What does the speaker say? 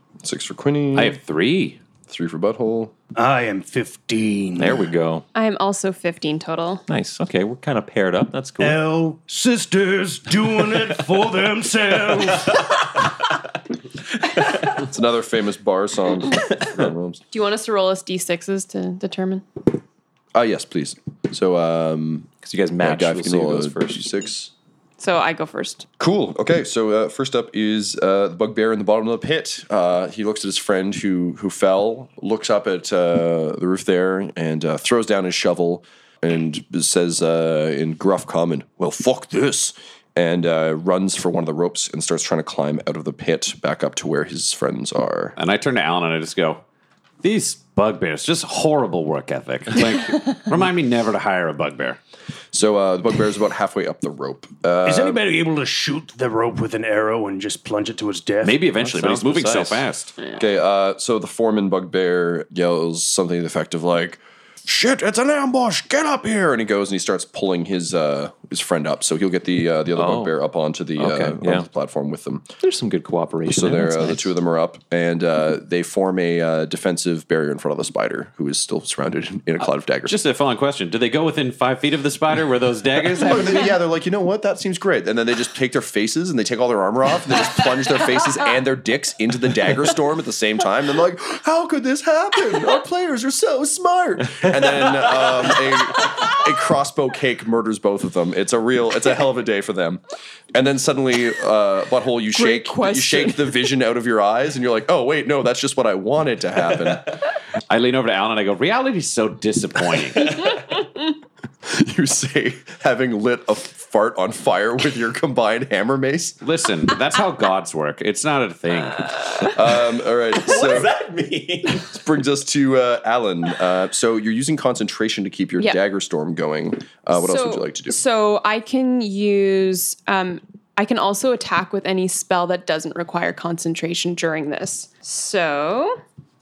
6 for Quinny. I have 3. 3 for Butthole. I am 15. There we go. I am also 15 total. Nice. Okay, we're kind of paired up. That's cool. L sisters doing it for themselves. It's another famous bar song. from Ron Williams. Do you want us to roll us d6s to determine? Ah, yes, please. So, um, uh, because you guys match, yeah, we'll Gav see can who roll goes a first. d6. So I go first. Cool. Okay, so uh, first up is uh, the bugbear in the bottom of the pit. Uh, he looks at his friend who who fell, looks up at uh, the roof there, and uh, throws down his shovel and says uh, in gruff common, "Well, fuck this." And uh, runs for one of the ropes and starts trying to climb out of the pit back up to where his friends are. And I turn to Alan and I just go, these bugbears, just horrible work ethic. Like, remind me never to hire a bugbear. So uh, the bugbear is about halfway up the rope. Uh, Is anybody able to shoot the rope with an arrow and just plunge it to his death? Sounds precise. Okay, uh, so the foreman bugbear yells something to the effect of like, "Shit, it's an ambush! Get up here!" And he goes and he starts pulling his uh, his friend up, so he'll get the uh, the other Oh. bugbear up onto the, Okay, uh, onto yeah. the platform with them. There's some good cooperation. So there. there, That's uh, the nice. two of them are up, and uh, they form a uh, defensive barrier in front of the spider, who is still surrounded in a cloud of daggers. Just a following question. Do they go within five feet of the spider where those daggers happen to be? yeah, they're like, you know what? That seems great. And then they just take their faces and they take all their armor off and they just plunge their faces and their dicks into the dagger storm at the same time. And they're like, how could this happen? Our players are so smart. And then um, a, a crossbow cake murders both of them. It's a real, it's a hell of a day for them. And then suddenly, uh, butthole, you shake, you shake the vision out of your eyes, and you're like, oh wait, no, that's just what I wanted to happen. I lean over to Alan and I go, reality's so disappointing. you say, having lit a fart on fire with your combined hammer mace. Listen, that's how gods work. It's not a thing. Um, all right. So, This brings us to uh, Alan. Uh, so you're using concentration to keep your Yeah. dagger storm going. Uh, what else would you like to do? So I can use. Um, I can also attack with any spell that doesn't require concentration during this. So